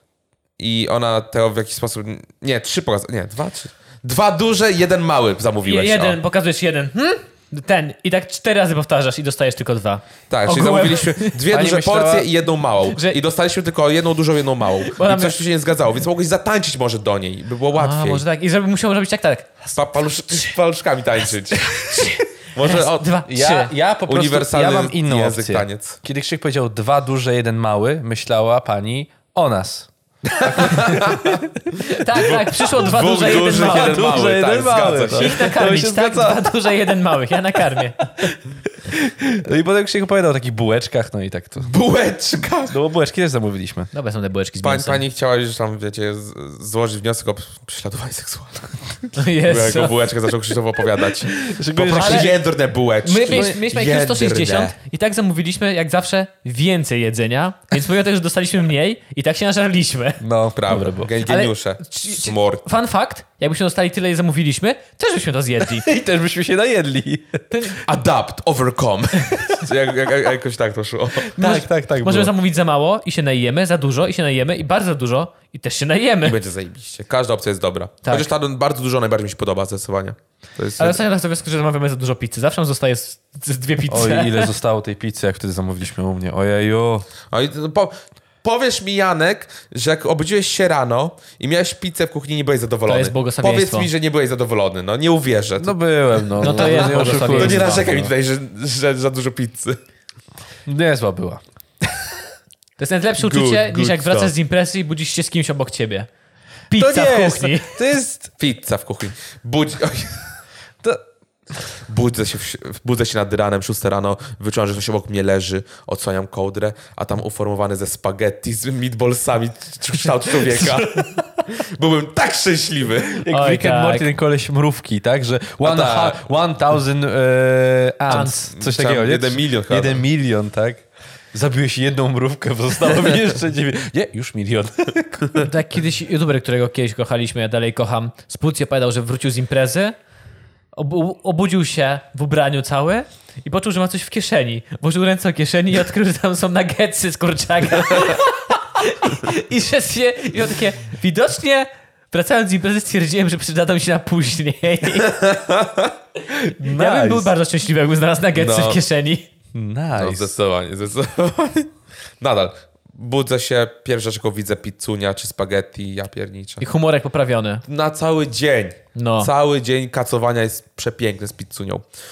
i ona to w jakiś sposób... Nie, trzy pokazał. Nie, dwa, trzy. Dwa duże, jeden mały zamówiłeś. jeden, pokazujesz jeden. Hmm? ten i tak cztery razy powtarzasz i dostajesz tylko dwa. Tak, czyli Ogółem. zamówiliśmy dwie Pani duże myślała- porcje i jedną małą. Że- I dostaliśmy tylko jedną dużą, jedną małą. Bo I nam- coś tu się nie zgadzało, więc mogłeś zatańczyć może do niej, by było A, łatwiej. może tak. I żeby musiał robić tak, tak. Pa, palusz, paluszkami tańczyć. Raz, może o, dwa, Ja, trzy. ja po prostu uniwersalny ja mam inną język, opcję. taniec. Kiedy Krzyk powiedział dwa duże, jeden mały, myślała pani o nas. Tak, tak, przyszło dwa duże, jeden dużych, mały. jeden mały, Duże, tak, jeden mały, zgadza tak. się. Ich nakarmić, To się tak? zgadza. Dwa duże, jeden mały. Ja nakarmię. No i potem Krzyk opowiadał o takich bułeczkach, no i tak to. Bułeczka! No bo bułeczki też zamówiliśmy. Dobra, są te bułeczki z Pani, mięsem. pani chciała już tam, wiecie, z, złożyć wniosek o prześladowanie seksualne. No Jak jest. o bułeczkę zaczął Krzysztof opowiadać. Po Ale- prostu jędrne bułeczki. My mieliśmy, mieliśmy jakieś Jędrne. 160 i tak zamówiliśmy, jak zawsze, więcej jedzenia, więc pomimo tego, że dostaliśmy mniej i tak się nażarliśmy. No, Prawda, dobre było. gen- geniusze. Ale- czy- czy- Smor. Fun fact, jakbyśmy dostali tyle, ile zamówiliśmy, też byśmy to zjedli. I też byśmy się najedli. Adapt, overcome. jak, jak, jak, jakoś tak to szło. Tak, tak, tak. Możemy było. zamówić za mało i się najemy, za dużo i się najemy i bardzo dużo i też się najemy. I będzie zajebiście. Każda opcja jest dobra. Tak. Chociaż ta no, bardzo dużo najbardziej mi się podoba zdecydowanie. To jest Ale ostatnio raz dowioskę, że zamawiamy za dużo pizzy. Zawsze nam zostaje z, z dwie pizze. Oj, ile zostało tej pizzy, jak wtedy zamówiliśmy u mnie. Ojeju. A i- no, po, powiesz mi, Janek, że jak obudziłeś się rano i miałeś pizzę w kuchni, nie byłeś zadowolony. To jest błogosławieństwo. Powiedz mi, że nie byłeś zadowolony. No nie uwierzę. No To, byłem, no. No to jest nie błogosławieństwo. to oszukuję. nie jest narzekaj znowu, mi no. tutaj, że, że za dużo pizzy. Niezła była. To jest najlepsze Good, uczucie, good niż jak stuff. wracasz z imprezy i budzisz się z kimś obok ciebie. Pizza w kuchni. Jest, to jest... Pizza w kuchni. Budź, oj, To... budzę, się, w- budzę się nad ranem, 6 rano, wyczułam, że ktoś obok mnie leży, odsłaniam kołdrę, a tam uformowany ze spaghetti, z meatballsami kształt człowieka. Byłbym tak szczęśliwy. Oj, Jak Oj, Rick and tak. Morty, ten koleś mrówki, tak? Że A one tak. ha- one thousand e, ants. Ants. Coś Tam takiego, nie? jeden milion chyba. Jeden milion, tak? Zabiłeś jedną mrówkę, zostało mi jeszcze dziewięć. Nie, już milion. Tak kiedyś youtuber, którego kiedyś kochaliśmy, ja dalej kocham, z Pucji opowiadał, że wrócił z imprezy, obu- obudził się w ubraniu cały i poczuł, że ma coś w kieszeni. Włożył ręce do kieszeni i odkrył, że tam są nuggetsy z kurczaka. I, i że się, i on takie, widocznie wracając z imprezy stwierdziłem, że przydadzą mi się na później. Ja bym był bardzo szczęśliwy, jakbym znalazł nuggetsy No. w kieszeni. No, Nice. zdecydowanie, zdecydowanie. Nadal. Budzę się, pierwsza rzecz, jaką widzę, pizzunia czy spaghetti, ja pierniczę. I humorek poprawiony. Na cały dzień. No. Cały dzień kacowania jest przepiękny z pizzunią.